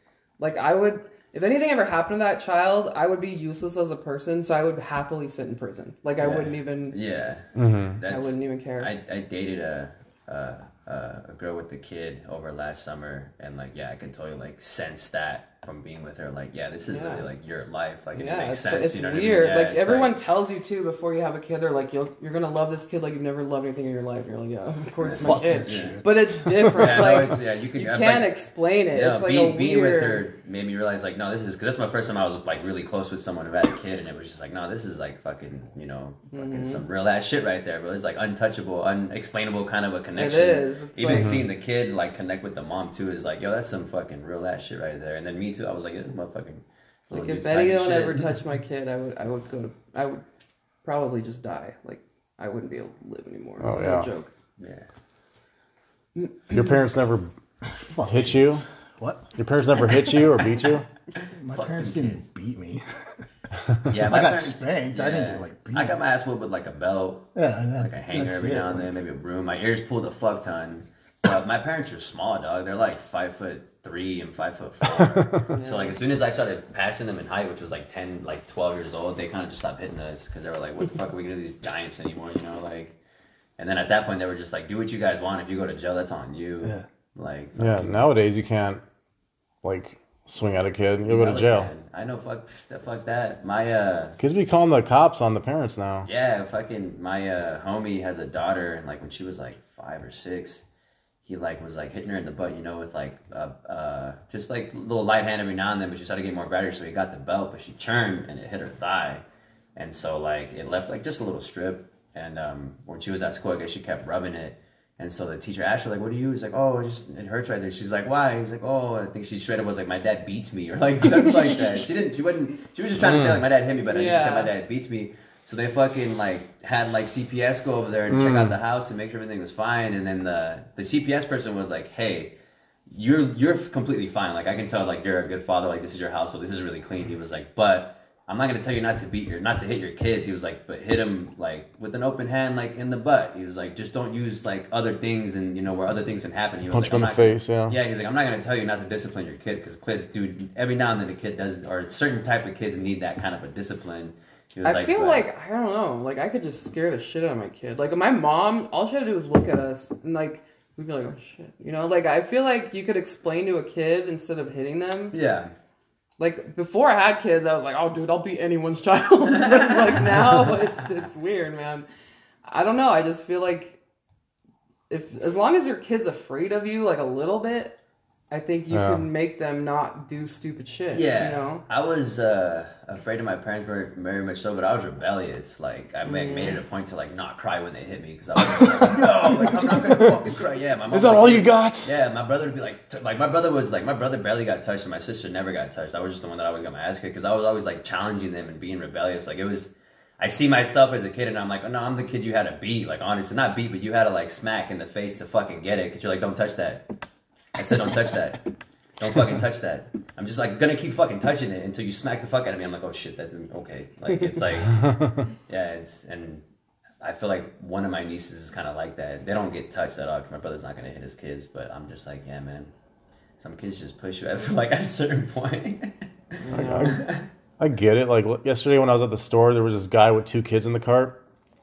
like I would. If anything ever happened to that child, I would be useless as a person. So I would happily sit in prison. Like I Yeah. wouldn't even. yeah, that's, I wouldn't even care. I, I dated a, a, a a girl with a kid over last summer, and like, yeah, I can totally like sense that from being with her. Like, yeah, this is Yeah. really like your life. Like, it yeah, makes it's, sense. it's you know weird. What I mean? Yeah, like it's everyone tells you too before you have a kid. They're like, you'll, "You're gonna love this kid like you've never loved anything in your life." And you're like, "Yeah, of course, my Fuck that kid." shit. But it's different. yeah, no, like it's, yeah, you can. you I'm, can't like, explain it. yeah, it's like being, a being with weird. her made me realize like, no, this is because that's my first time I was like really close with someone who had a kid, and it was just like, no, this is like fucking, you know, fucking Mm-hmm. some real ass shit right there. But it's like untouchable, unexplainable kind of a connection. is. It's Even like- seeing the kid like connect with the mom too is like, yo, that's some fucking real ass shit right there. And then me too, I was like, this motherfucking. little Like if dude's talking anyone shit. ever touched my kid, I would I would go to I would probably just die. Like I wouldn't be able to live anymore. Oh, no yeah. joke. Yeah. Your parents never Fuck hit you? kids. What? Your parents never hit you or beat you? My parents didn't beat me. Yeah, my I got parents- spanked. I didn't get like beat. I got my ass whooped with like a belt. yeah, that, like a hanger that's every it. now and then, maybe a broom. My ears pulled a fuck ton. But my parents are small, dog. They're like five foot three and five foot four. So like as soon as I started passing them in height, which was like ten, like twelve years old, they kind of just stopped hitting us because they were like, "What the fuck are we gonna do to these giants anymore?" You know, like. And then at that point, they were just like, "Do what you guys want. If you go to jail, that's on you." Yeah. Like. Yeah, nowadays you can't like swing at a kid. You'll go to fuck jail. that. I know. Fuck. Fuck that. My uh. Kids be calling the cops on the parents now. Yeah, fucking my uh, homie has a daughter, and like when she was like five or six, he like was like hitting her in the butt, you know, with like uh, uh just like a little light hand every now and then. But she started getting more battery, so he got the belt, but she churned and it hit her thigh, and so like it left like just a little strip. And um, when she was at school, I guess she kept rubbing it. And so the teacher asked her, like, what do you? He's like, oh, it just it hurts right there. She's like, why? He's like, oh, I think she straight up was like, my dad beats me or like stuff like that. She didn't. She wasn't. She was just trying to say like, my dad hit me, but I didn't say Yeah. my dad beats me. So they fucking like had like CPS go over there and check Mm. out the house and make sure everything was fine. And then the the CPS person was like, hey, you're you're completely fine. Like I can tell like you're a good father. Like this is your household. This is really clean. He was like, but I'm not gonna tell you not to beat your not to hit your kids. He was like, but hit him like with an open hand, like in the butt. He was like, just don't use like other things and you know where other things can happen. He was Punch like, him in "I'm the not- face, yeah. yeah, he's like, I'm not gonna tell you not to discipline your kid because kids do every now and then a kid does or certain type of kids need that kind of a discipline. He was I feel "But like I don't know. Like I could just scare the shit out of my kid. Like my mom, all she had to do was look at us and like we'd be like, oh shit, you know. Like I feel like you could explain to a kid instead of hitting them. yeah, Like before I had kids, I was like, oh dude, I'll beat anyone's child. like now it's it's weird, man. I don't know. I just feel like if as long as your kid's afraid of you, like a little bit, I think you Yeah. can make them not do stupid shit. Yeah, You know? I was uh, afraid of my parents very, very much so, but I was rebellious. Like I made, made it a point to like not cry when they hit me because I was just like, no, like I'm not gonna fucking cry. Yeah, my mom. Is that all you got? Yeah, my brother would be like, t- like my brother was like, my brother barely got touched, and my sister never got touched. I was just the one that always got my ass kicked because I was always like challenging them and being rebellious. Like it was, I see myself as a kid, and I'm like, oh, no, I'm the kid you had to beat. Like honestly, not beat, but you had to like smack in the face to fucking get it because you're like, don't touch that. I said, don't touch that. Don't fucking touch that. I'm just like gonna keep fucking touching it until you smack the fuck out of me. I'm like, oh shit, that's okay. Like it's like, yeah, it's and I feel like one of my nieces is kind of like that. They don't get touched at all 'cause my brother's not gonna hit his kids. But I'm just like, yeah, man. Some kids just push you. I feel like at a certain point. I get it. Like l- yesterday when I was at the store, there was this guy with two kids in the cart.